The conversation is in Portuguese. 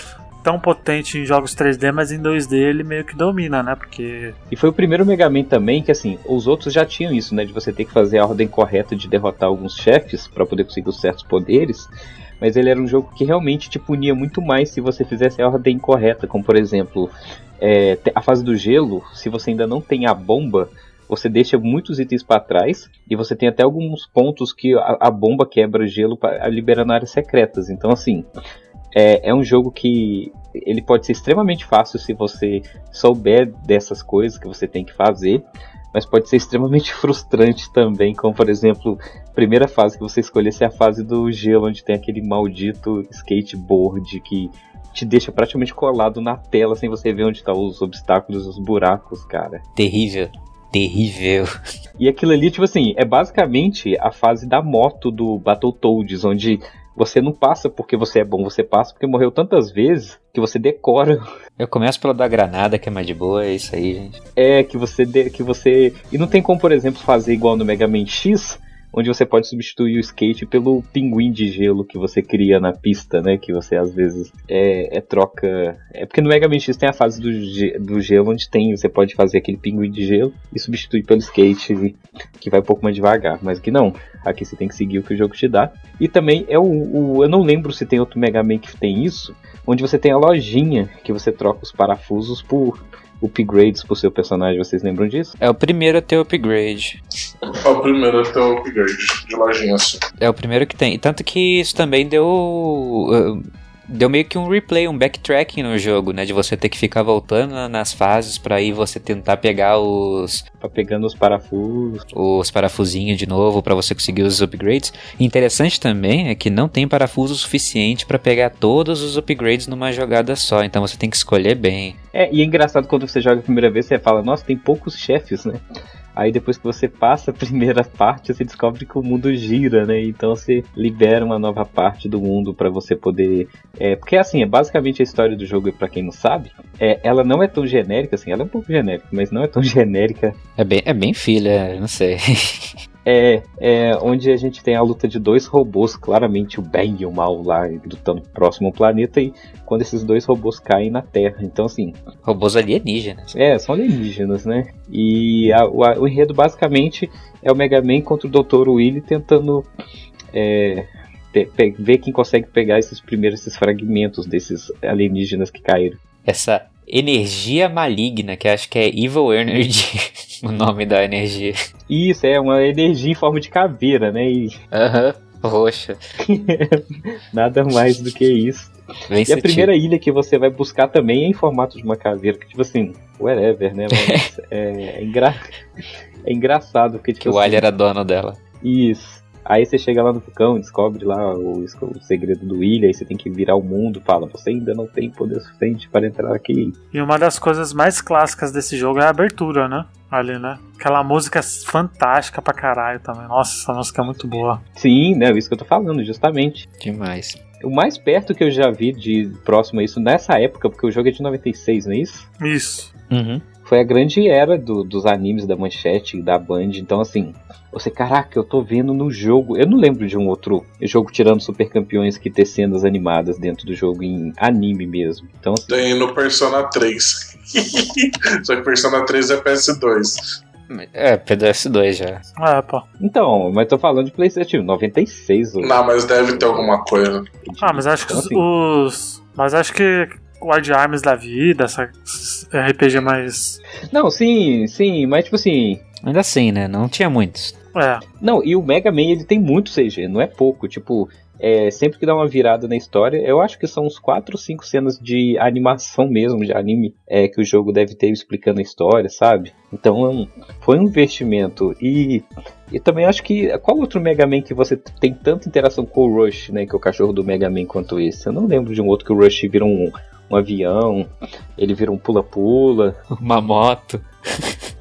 tão potente em jogos 3D, mas em 2D ele meio que domina, né? Porque. E foi o primeiro Mega Man também que, assim, os outros já tinham isso, né? De você ter que fazer a ordem correta de derrotar alguns chefes pra poder conseguir os certos poderes. Mas ele era um jogo que realmente te punia muito mais se você fizesse a ordem correta. Como, por exemplo, é, te- a fase do gelo, se você ainda não tem a bomba, você deixa muitos itens pra trás. E você tem até alguns pontos que a, a bomba quebra o gelo, pra, liberando áreas secretas. Então, assim, é, é um jogo que ele pode ser extremamente fácil se você souber dessas coisas que você tem que fazer, mas pode ser extremamente frustrante também, como por exemplo, a primeira fase que você escolher ser a fase do gelo, onde tem aquele maldito skateboard que te deixa praticamente colado na tela sem você ver onde estão os obstáculos, os buracos, cara. Terrível. Terrível. E aquilo ali, tipo assim, é basicamente a fase da moto do Battletoads, onde você não passa porque você é bom, você passa porque morreu tantas vezes que você decora Eu começo pelo da granada, que é mais de boa, é isso aí, gente. É, que você. de- que você E não tem como, por exemplo, fazer igual no Mega Man X, onde você pode substituir o skate pelo pinguim de gelo que você cria na pista, né? Que você às vezes é, é troca. É porque no Mega Man X tem a fase do, ge- do gelo, onde tem, você pode fazer aquele pinguim de gelo e substituir pelo skate, que vai um pouco mais devagar. Mas aqui não. Aqui você tem que seguir o que o jogo te dá. E também é o. o- eu não lembro se tem outro Mega Man que tem isso, onde você tem a lojinha que você troca os parafusos por upgrades pro seu personagem, vocês lembram disso? É o primeiro a ter upgrade. É o primeiro até o upgrade de lojinha, assim. É o primeiro que tem. Tanto que isso também deu. uh, Deu meio que um replay, um backtracking no jogo, né? De você ter que ficar voltando na- nas fases pra aí você tentar pegar os, Tá pegando os parafusos. os parafusinhos de novo pra você conseguir os upgrades. Interessante também é que não tem parafuso suficiente pra pegar todos os upgrades numa jogada só, então você tem que escolher bem. É, e é engraçado quando você joga a primeira vez, você fala, nossa, tem poucos chefes, né? Aí depois que você passa a primeira parte, você descobre que o mundo gira, né? Então você libera uma nova parte do mundo pra você poder. É, porque assim, é basicamente a história do jogo, pra quem não sabe, é, ela não é tão genérica, assim, ela é um pouco genérica, mas não é tão genérica É bem, é bem filha, não sei. É, é, onde a gente tem a luta de dois robôs, claramente o bem e o mal lá lutando próximo ao planeta, e quando esses dois robôs caem na Terra. Então, assim, Robôs alienígenas. é, são alienígenas, né? E a- o, a- o enredo basicamente é o Mega Man contra o Dr. Willy tentando é, te- pe- ver quem consegue pegar esses primeiros esses fragmentos desses alienígenas que caíram. Essa energia maligna, que acho que é Evil Energy, o nome da energia. E Isso, é uma energia em forma de caveira, né? E Aham, roxa. nada mais do que isso. Bem E a sutil. primeira ilha que você vai buscar também é em formato de uma caveira, que tipo assim, whatever, né? Mas é, é engra- é engraçado, porque tipo Que o assim, Alien era dono dela. Isso. Aí você chega lá no vulcão, descobre lá o, o segredo do ilha, aí você tem que virar o mundo, fala, você ainda não tem poder suficiente para entrar aqui. E uma das coisas mais clássicas desse jogo é a abertura, né? Ali, né? Aquela música fantástica pra caralho também. Nossa, essa música é muito boa. Sim, né? Isso que eu tô falando, justamente. Demais. O mais perto que eu já vi de próximo a isso nessa época, porque o jogo é de 96, não é isso? Isso. Uhum. Foi a grande era do- dos animes da Manchete, da Band. Então, assim, você, caraca, eu tô vendo no jogo. Eu não lembro de um outro jogo tirando Super Campeões que ter cenas animadas dentro do jogo em anime mesmo. Então, assim, Tem no Persona 3. Só que Persona 3 é PS2. É, PS2 já. É, pô. então mas tô falando de PlayStation 96. ô. Não, mas deve ter alguma coisa. Ah, mas acho que Então, os, assim, os- Mas acho que Guard Arms da vida, essa esses RPG mais. assim, Não, sim, sim, mas tipo assim. Ainda assim, né? Não tinha muitos. É, Não, e o Mega Man ele tem muito CG, não é pouco. Tipo, é, sempre que dá uma virada na história, eu acho que são uns 4 ou 5 cenas de animação mesmo, de anime, é, que o jogo deve ter explicando a história, sabe? Então é um- foi um investimento. E, e também acho que. Qual outro Mega Man que você t- tem tanta interação com o Rush, né? Que é o cachorro do Mega Man quanto esse? Eu não lembro de um outro que o Rush vira um, um avião, ele vira um pula-pula. Uma moto.